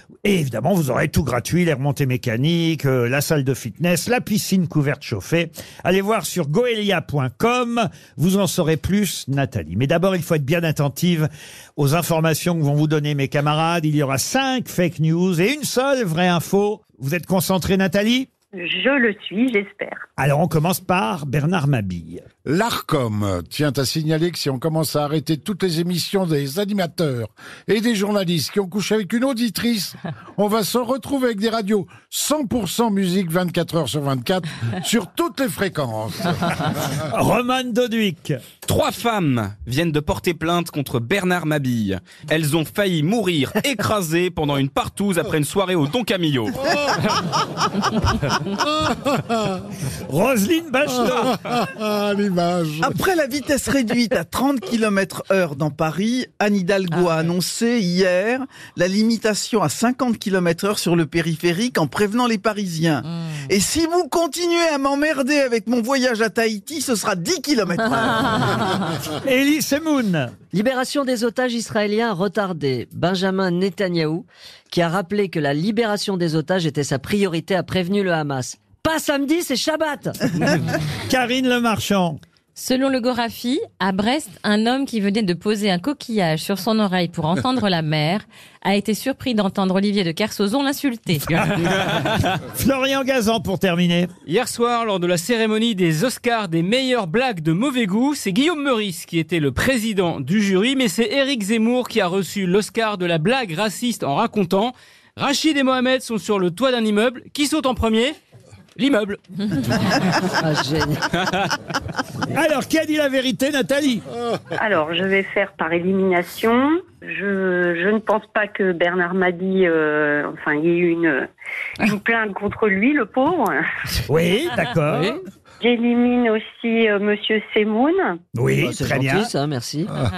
Et évidemment, vous aurez tout gratuit, les remontées mécaniques, euh, la salle de fitness, la piscine couverte chauffée. Allez voir sur goelia.com, vous en saurez plus, Nathalie. Mais d'abord, il faut être bien attentive aux informations que vont vous donner mes camarades. Il y aura cinq fake news et une seule vraie info. Vous êtes concentrée, Nathalie Je le suis, j'espère. Alors, on commence par Bernard Mabille. L'ARCOM tient à signaler que si on commence à arrêter toutes les émissions des animateurs et des journalistes qui ont couché avec une auditrice, on va se retrouver avec des radios 100% musique 24 heures sur 24 sur toutes les fréquences. Roman Doduic. Trois femmes viennent de porter plainte contre Bernard Mabille. Elles ont failli mourir écrasées pendant une partouze après une soirée au Don Camillo. Roselyne Bachelot. Après la vitesse réduite à 30 km heure dans Paris, Anne Hidalgo a annoncé hier la limitation à 50 km heure sur le périphérique en prévenant les Parisiens. Et si vous continuez à m'emmerder avec mon voyage à Tahiti, ce sera 10 km heure. Elie Semoun. Libération des otages israéliens retardée. Benjamin Netanyahou, qui a rappelé que la libération des otages était sa priorité, a prévenu le Hamas. Pas samedi, c'est Shabbat Karine Le Marchand. Selon le Gorafi, à Brest, un homme qui venait de poser un coquillage sur son oreille pour entendre la mer a été surpris d'entendre Olivier de Kersauzon l'insulter. Florian Gazan pour terminer. Hier soir, lors de la cérémonie des Oscars des meilleures blagues de mauvais goût, c'est Guillaume Meurice qui était le président du jury, mais c'est Éric Zemmour qui a reçu l'Oscar de la blague raciste en racontant Rachid et Mohamed sont sur le toit d'un immeuble. Qui saute en premier L'immeuble. Ah, Alors, qui a dit la vérité, Nathalie Alors, je vais faire par élimination. Je, je ne pense pas que Bernard Madi, euh, enfin, il y ait eu une, une plainte contre lui, le pauvre. Oui, d'accord. Oui. J'élimine aussi euh, Monsieur Semoun. Oui, Bah, c'est très gentil, bien. ça, merci.